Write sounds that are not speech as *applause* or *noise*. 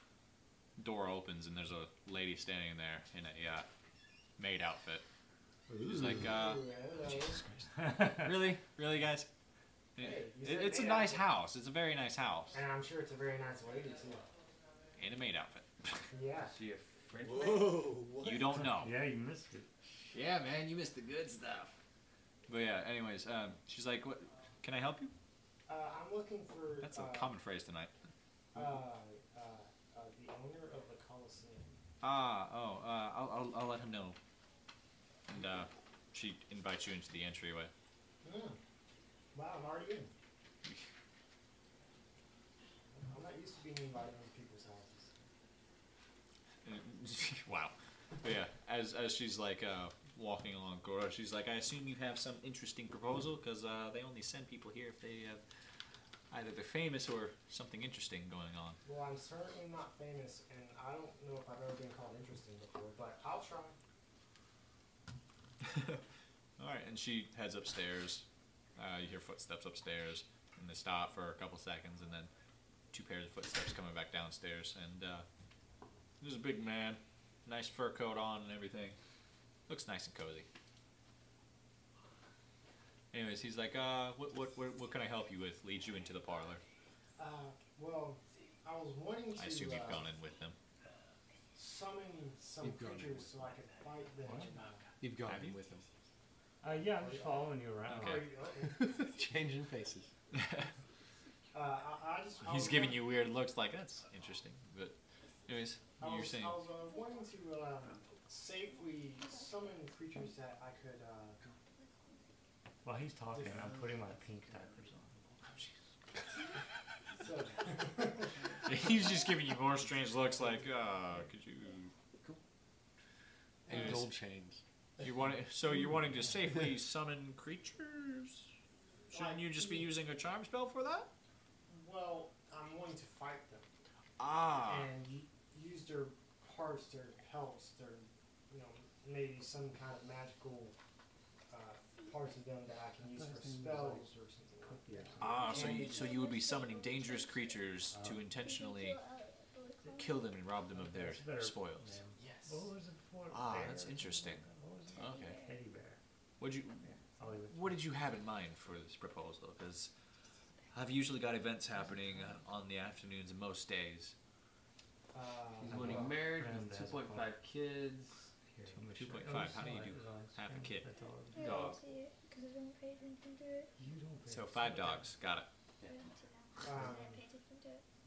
door opens and there's a lady standing there in a uh, maid outfit. She's like, uh, Ooh, hello. *laughs* really, really, guys. Hey, you It- said it's a maid nice outfit. house. It's a very nice house. And I'm sure it's a very nice lady, too. In a maid outfit. Yeah. She a French *laughs* You don't know. Yeah, you missed it. Yeah, man, you missed the good stuff. But yeah, anyways, um, she's like, "What? Can I help you?" Uh, I'm looking for, That's a uh, common phrase tonight. uh, uh, uh, the owner of the Coliseum. Ah, oh, uh, I'll, I'll, I'll let him know. And uh, she invites you into the entryway. Hmm. Wow, I'm already in. I'm not used to being invited into people's houses. *laughs* wow. But yeah, as as she's like uh, walking along Goro, she's like, "I assume you have some interesting proposal because uh, they only send people here if they have either they're famous or something interesting going on." Well, I'm certainly not famous, and I don't know if I've ever been called interesting before, but I'll try. All right, and she heads upstairs. Uh, you hear footsteps upstairs, and they stop for a couple seconds, and then two pairs of footsteps coming back downstairs. And uh, there's a big man, nice fur coat on and everything. Looks nice and cozy. Anyways, he's like, uh, what, what, what, what can I help you with? Lead you into the parlor. Uh, well, I was wanting to I assume you've uh, gone in *laughs* with him. summon some You've gone in creatures so I could fight them. Uh, You've gone Have you? with him. Uh, yeah, I'm just following you around. Okay. Are you- okay. Changing faces. Uh, I, I just, I He's was giving wa- you weird looks, like that's interesting. But, anyways, I you're was, saying I was uh, wanting to uh, safely summon creatures that I could uh, While he's talking, I'm putting my pink diapers on. so, *laughs* he's just giving you more strange looks, like, uh, could you And Yes. gold chains. You want so you're wanting to safely summon creatures? Shouldn't you just be using a charm spell for that? well, I'm wanting to fight them. Ah, and u- use their parts, their pelts, their, you know, maybe some kind of magical uh, parts of them that I can use for spells or something like that. ah. So you so you would be summoning dangerous creatures to intentionally kill them and rob them of their Better spoils. name. Yes. What was it before? Ah, Bear. that's interesting. What was it? Okay. Teddy bear. What you I'll leave it. what did you have in mind for this proposal? Because I've usually got events happening uh, on the afternoons of most days. Uh, He's wanting marriage Friend with has 2.5 kids. Too much- 2.5, oh, how do you sorry, do it was on half a kid? screen. That's all. Yeah, Dog. Because I didn't pay attention to it. You don't So bear. five dogs, got it. I didn't see that. Um, I paid attention to it.